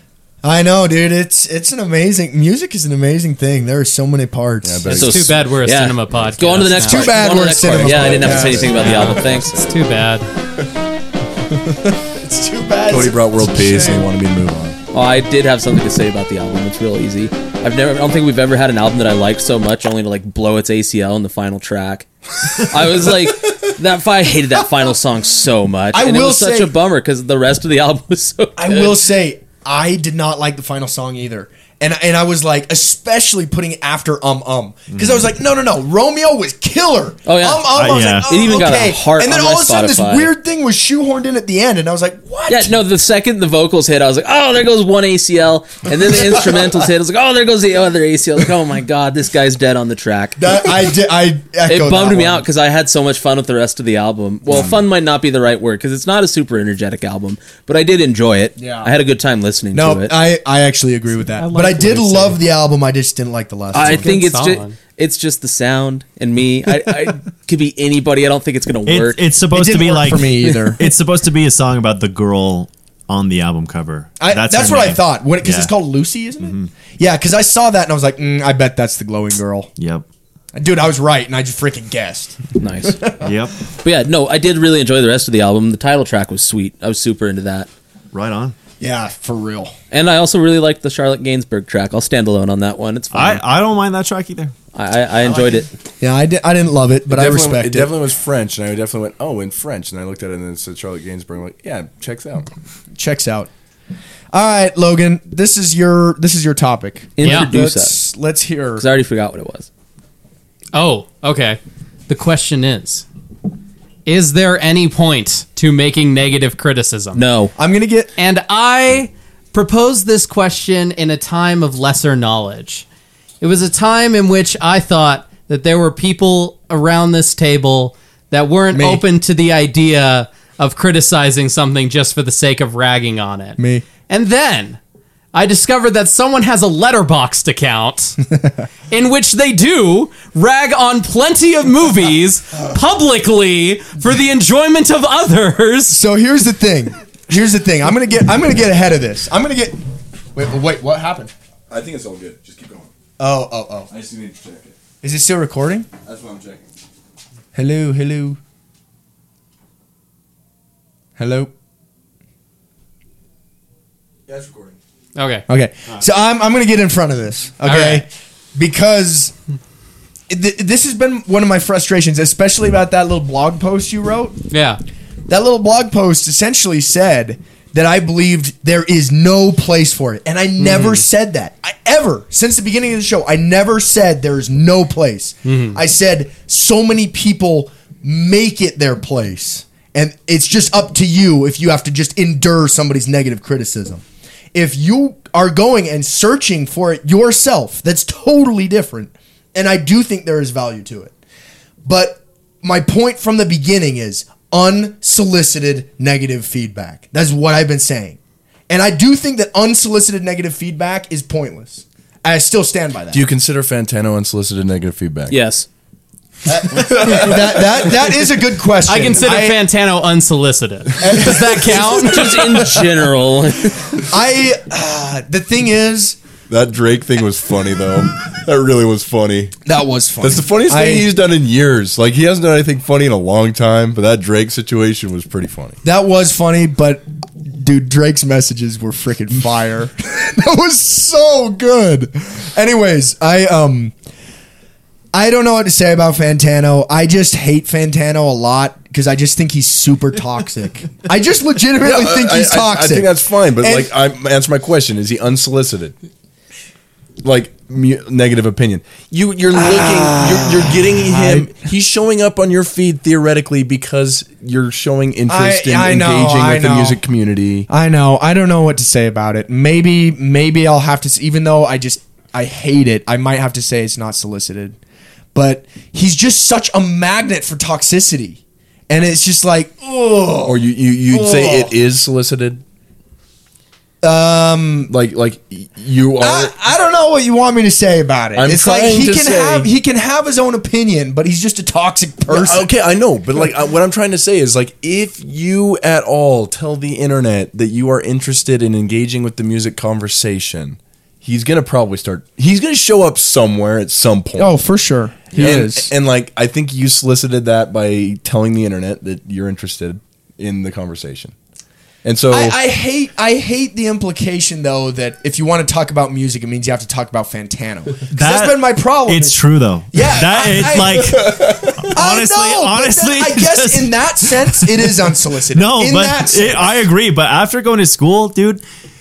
I know, dude. It's it's an amazing music is an amazing thing. There are so many parts. Yeah, but it's so too s- bad we're a yeah. cinema podcast. Go on to the next. Too now. part. bad Go on to we're a the next cinema part. Yeah, I didn't podcast. have to say anything about the album. Thanks. It's too bad. it's too bad. Cody brought world It's a peace shame. and he wanted me to move on. Oh, I did have something to say about the album. It's real easy. I've never. I don't think we've ever had an album that I liked so much, only to like blow its ACL in the final track. I was like, that. I hated that final song so much. I and it will was such say- a bummer because the rest of the album was so. Good. I will say I did not like the final song either. And, and I was like, especially putting after um um, because I was like, no no no, Romeo was killer. Oh, yeah. um um. I was Uh, like, yeah. oh, It even got a okay. heart And then on all my of a sudden, this Spotify. weird thing was shoehorned in at the end, and I was like, what? Yeah, no. The second the vocals hit, I was like, "Oh, there goes one ACL," and then the instrumentals hit. I was like, "Oh, there goes the other ACL." Like, oh my god, this guy's dead on the track. That- I did. I it echoed bummed that me one. out because I had so much fun with the rest of the album. Well, fun might not be the right word because it's not a super energetic album, but I did enjoy it. Yeah. I had a good time listening to No, it. I, I, I actually agree with that. I but like I what did I see. love the album. I just didn't like the last. song. think good it's just song. it's just the sound and me. I, I could be anybody. I don't think it's gonna It, work. it's supposed It to didn't be work like for me either. It's supposed to be a song about the girl on the album cover. I, that's her what I name. thought. Because Yeah. Mm-hmm. it's called Lucy, isn't it? Yeah, because I saw that and I was like, mm, I bet that's the glowing girl. Yep. Dude, I was right, and I just freaking guessed. nice, but Yep. yeah, no, I did really enjoy the rest of the album. The title track was sweet. I was super into that, Right on. Yeah, for real. and I also really liked the Charlotte Gainsbourg track. I'll stand alone on that one. It's fine. I, I don't mind that track either. I, I, I enjoyed it. Yeah, I, di- I didn't love it, but I Definitely- respect it. it. definitely was French, and I definitely went, oh, in French. And I looked at it and it said Charlotte Gainsbourg. I'm like, yeah, checks out. Checks out. All right, Logan, this is your this is your topic. Yeah. Introduce us Let's let's hear. 'cause I already forgot what it was. Oh, okay. The question is Is there any point to making negative criticism? No, I'm gonna get. And I proposed this question in a time of lesser knowledge. It was a time in which I thought that there were people around this table that weren't Me. open to the idea of criticizing something just for the sake of ragging on it. Me. And then I discovered that someone has a letterboxed account in which they do rag on plenty of movies publicly for the enjoyment of others. So here's the thing. Here's the thing. I'm gonna get. I'm gonna get ahead of this. I'm gonna get. Wait, wait. What happened? I think it's all good. Just keep going. Oh, oh, oh. I just need to check it. Is it still recording? That's what I'm checking. Hello, hello. Hello. That's recording. Okay. Okay. So I'm, I'm going to get in front of this, okay? Because th- this has been one of my frustrations, especially about that little blog post you wrote. Yeah. That little blog post essentially said that I believed there is no place for it. And I never said that. I ever, since the beginning of the show, I never said there is no place. I said so many people make it their place. And it's just up to you if you have to just endure somebody's negative criticism. If you are going and searching for it yourself, that's totally different. And I do think there is value to it. But my point from the beginning is unsolicited negative feedback. That's what I've been saying. And I do think that unsolicited negative feedback is pointless. I still stand by that. Do you consider Fantano unsolicited negative feedback? Yes. that, that, that is a good question. I consider I, Fantano unsolicited. Does that Oh, count? Just in general. I uh, the thing is That Drake thing was funny though. that really was funny. that was funny. That's the funniest I- thing he's done in years. Like he hasn't done anything funny in a long time, but that Drake situation was pretty funny. That was funny, but dude, Drake's messages were freaking fire. that was so good. Anyways, I um I don't know what to say about Fantano. I just hate Fantano a lot because I just think he's super toxic. I just legitimately think he's toxic. I, think that's fine, but And- like, I answer my question: Is he unsolicited? Like mu- negative opinion. You you're looking, Ah. you're, you're getting him. he's showing up on your feed theoretically because you're showing interest I- in I know, engaging I with the know. music community. I know. I don't know what to say about it. Maybe, maybe I'll have to. s- Even though I just, I hate it. I might have to say it's not solicited, but he's just such a magnet for toxicity, and it's just like, oh, Or you you you'd say Ugh. it is solicited. Um, like like y- you are. I, I don't know what you want me to say about it. I'm it's like trying he to can say- have he can have his own opinion, but he's just a toxic person. Yeah, Okay, I know, but like I, what I'm trying to say is like if you at all tell the internet that you are interested in engaging with the music conversation, he's gonna probably start. He's gonna show up somewhere at some point. Oh, for sure, he and, is. And like I think you solicited that by telling the internet that you're interested in the conversation, and so I, I hate I hate the implication though that if you want to talk about music, it means you have to talk about Fantano. 'Cause that's been my problem. It's true though. Oh, Yeah, that I- I- it's like I honestly, know, but honestly, then I guess just- in that sense, it is unsolicited. no, in but that sense. it, I agree. But after going to school, dude,